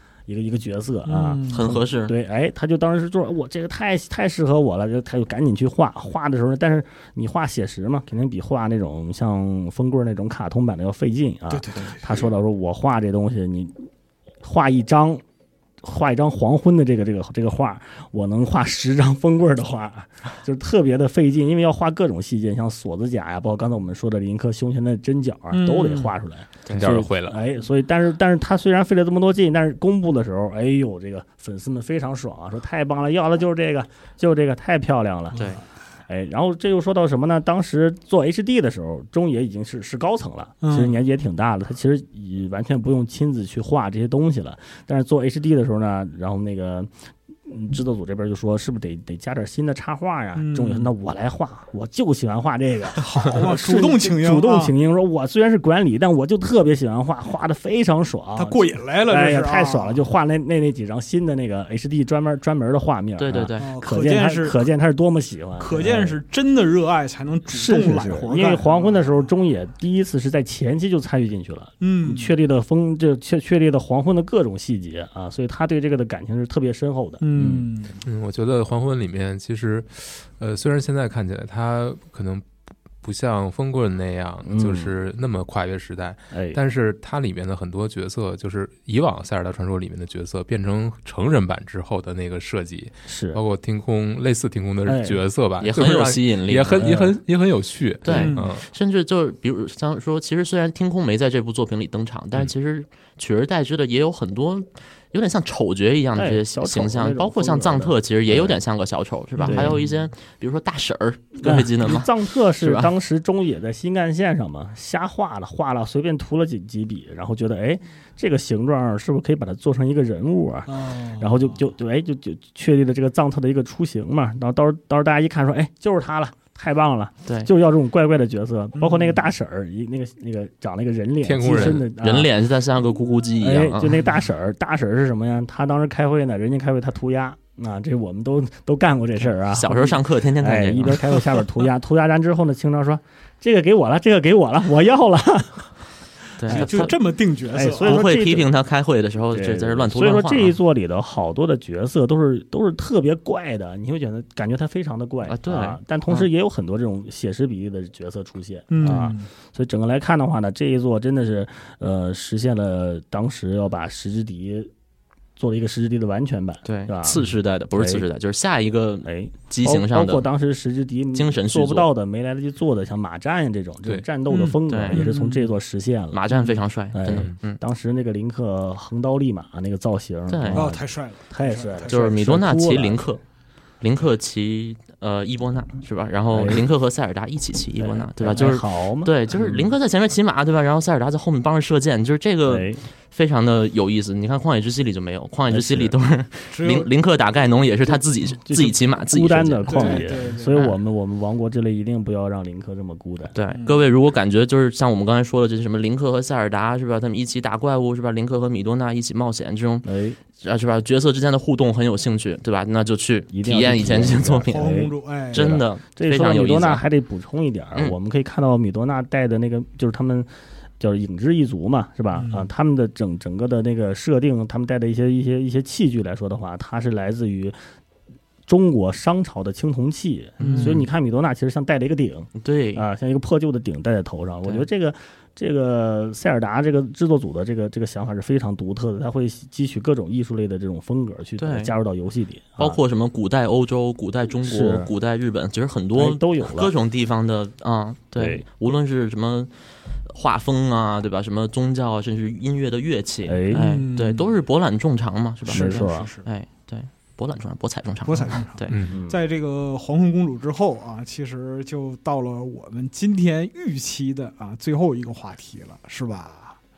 一个一个角色啊。嗯很合适。对，哎，他就当时说，我这个太太适合我了，就他就赶紧去画。画的时候呢，但是你画写实嘛，肯定比画那种像风棍儿那种卡通版的要费劲啊。对对对，对他说到说，我画这东西，你画一张，画一张黄昏的这个这个这个画，我能画十张风棍儿的画，就是特别的费劲，因为要画各种细节，像锁子甲呀、包括刚才我们说的林克胸前的针脚啊，都得画出来。这点儿就会了。哎，所以但是但是他虽然费了这么多劲，但是公布的时候，哎呦，这个粉丝们非常爽啊，说太棒了，要的就是这个，就是这个，太漂亮了。对，哎，然后这又说到什么呢？当时做 HD 的时候，中野已经是是高层了，嗯其实年纪也挺大了，他其实已完全不用亲自去画这些东西了。但是做 HD 的时候呢，然后那个。嗯制作组这边就说，是不是得得加点新的插画呀？嗯中野说，那我来画，我就喜欢画这个。 好 嘛，是主动请缨，主动啊，请缨，说我虽然是管理，但我就特别喜欢画，画的非常爽。他过瘾来了，哎这呀，是啊太爽了！就画那那那几张新的那个 HD 专门专门的画面啊，对对对，哦可可见他见是可见他是多么喜欢，可见是真的热爱才能哎。主是动是揽是活，因干为黄昏的时候，中野第一次是在前期就参与进去了，嗯，确立了风，这确确立了黄昏的各种细节啊，所以他对这个的感情是特别深厚的。嗯嗯，我觉得《黄昏》里面其实，呃，虽然现在看起来它可能不不像风棍那样，嗯就是那么跨越时代，哎，但是它里面的很多角色，就是以往《塞尔达传说》里面的角色变成成人版之后的那个设计，是包括天空类似天空的哎角色吧，也就很是有让吸引力，也很也哎很也很有趣。对。嗯嗯，甚至就是，比如像说，其实虽然天空没在这部作品里登场，但是嗯其实取而代之的也有很多，有点像丑角一样的哎这些小形丑形象，那种包括像风格藏的特，其实也有点像个小丑，是吧？对还有一些，比如说大婶儿，各位记得 吗？藏特是是吧当时中野在新干线上嘛，瞎画了画了，随便涂了几几笔，然后觉得哎，这个形状是不是可以把它做成一个人物啊？哦然后就就就哎就就确立了这个藏特的一个雏形嘛。然后到时候到时候大家一看说，哎，就是他了。太棒了，对，就是要这种怪怪的角色，包括那个大婶儿，一那个那个长了一个人脸，嗯天空人机身的啊人脸就像像个咕咕鸡一样哎，啊就。那个大婶儿，大婶儿是什么呀？她当时开会呢，人家开会她涂鸦，啊，这我们都都干过这事儿啊。小时候上课天天看哎，这一个边开会下边 涂鸦，涂鸦完之后呢，清朝说这个给我了，这个给我了，我要了。对，啊哎他就这么定角哎色，所以不说会这批个评他开会的时候 这这是乱涂所以乱说画。啊这一座里头好多的角色都是都是特别怪的，你会觉得感觉他非常的怪啊对但同时也有很多这种写实比例的角色出现、啊，嗯，所以整个来看的话呢，这一座真的是呃实现了当时要把石之笛做了一个石之笛的完全版，对是吧次世代的不是次世代，就是下一个哎，机型包上包括的。当时石之笛精神续作做不到的，没来得及做的，像马战呀这种这对种战斗的风格嗯对也是从这座实现了。马战非常帅，哎真的，嗯，当时那个林克横刀立马那个造型，对啊哦，太帅了，太帅了，就是米多纳帅骑哭了林克，林克骑呃伊波纳是吧？然后哎林克和塞尔达一起骑伊波纳，对吧？哎就是好嘛，对，就是林克在前面骑马，对吧？然后塞尔达在后面帮着射箭，就是这个哎，非常的有意思。你看《旷野之息》里就没有，《旷野之息》是啊里都是只有林林克打盖农也是他自己就自己骑马自己嗯孤射单箭的旷对对野，对所以我们我们王国之泪一定不要让林克这么孤单。对，各位如果感觉就是像我们刚才说的，这什么林克和塞尔达是吧？他们一起打怪物是吧？林克和米多纳一起冒险这种哎，啊是吧？角色之间的互动很有兴趣，对吧？那就去一体定要验去以前这体些验作一下品花，哎红公主，哎，真的这非说到常有米意多思纳啊。还得补充一点儿，嗯我们可以看到米多纳带的那个就是他们叫影之一族嘛，嗯是吧？啊，他们的整整个的那个设定，他们带的一些一些一些器具来说的话，它是来自于。中国商朝的青铜器，嗯所以你看米多纳其实像戴了一个顶对，啊，像一个破旧的顶戴在头上。我对觉得这个这个塞尔达这个制作组的这个这个想法是非常独特的，他会汲取各种艺术类的这种风格去对加入到游戏里，啊包括什么古代欧洲、古代中国是、古代日本，其实很哎多都有了各种地方的啊，对对，无论是什么画风啊，对吧？什么宗教啊，甚至音乐的乐器，哎哎嗯，对，都是博览众长嘛，是吧？没错，是哎，对，博览众长，博采众长，博采众长。嗯，嗯在这个黄昏公主之后啊，其实就到了我们今天预期的啊最后一个话题了，是吧？